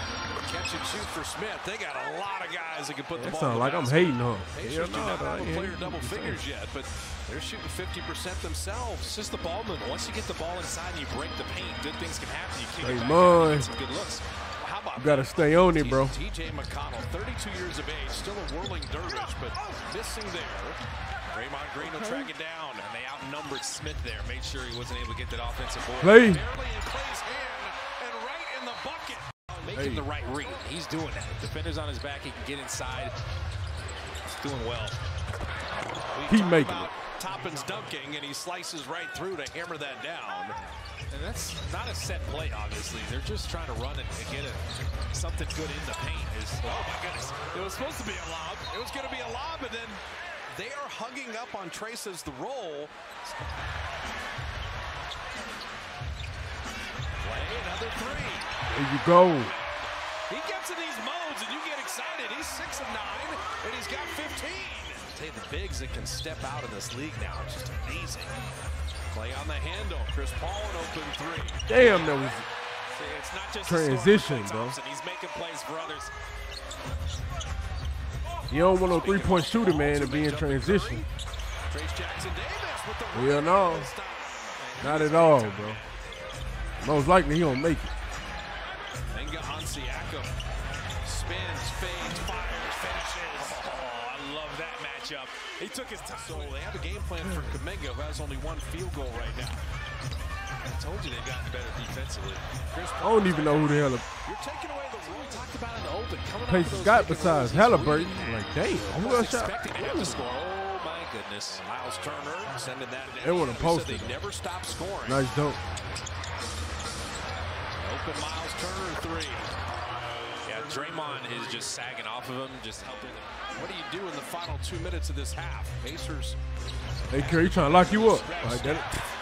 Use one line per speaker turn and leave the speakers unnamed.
Catch and shoot for Smith. They got a lot of guys that can put the
That
ball.
sound
in the
like I'm hating on. him.
Pacers do
no,
not
dog,
have
I
a
ain't
player
hating.
double figures yet, but they're shooting 50% themselves.
It's just the ball movement. Once you get the ball inside and you break the paint, good things can happen. You kick
Hey,
it back
man.
out, get some good looks.
How about
You gotta stay on it, bro.
TJ McConnell, 32 years of age, still a whirling dervish, but missing there. Draymond Green will track it down.
And they outnumbered Smith there. Made sure he wasn't able to get that offensive board.
Play.
Barely in Klay's hand and right in the bucket.
Making
Hey.
the right read. He's doing that. Defenders on his back. He can get inside. He's doing well.
Keep
Talk
making
about
it.
Toppin's dunking, and he slices right through to hammer that down.
And that's not a set play, obviously. They're just trying to run it and get it something good in the paint. Is
Oh my goodness. It was supposed to be a lob. It was going to be a lob, and then they are hugging up on Traces as the roll. Play another three.
There you go.
He gets in these modes, and you get excited. He's six of nine, and he's got 15. Say the bigs that can step out in this league now. It's just amazing. Play on the handle. Chris Paul an open three.
Damn, that was.
See, it's not just
Transition,
a story for Klay
bro.
Thompson. He's making plays for others.
You don't want no three point shooter, man, to be in transition.
Trayce Jackson Davis with the
Hell no. Not at all, bro. Most likely he don't make it.
Enga on Siakam. Spins, fades, fires, finishes.
Oh, I love that matchup. He took his time.
So they have a game plan for Kuminga, who has only one field goal right now.
I told you they've gotten better defensively.
Chris
I don't even know who the hell
You're taking
pick and
besides
Haliburton.
Like, damn, who else shot?
have score. Oh my goodness.
Myles Turner sending that.
They wanna
He
post
said
it.
They never stop scoring.
Nice dunk.
Open Myles Turner three.
Yeah, Draymond is just sagging off of him, just helping him.
What do you do in the final two minutes of this half? Pacers
Hey, Curry, trying to lock you up. Like that.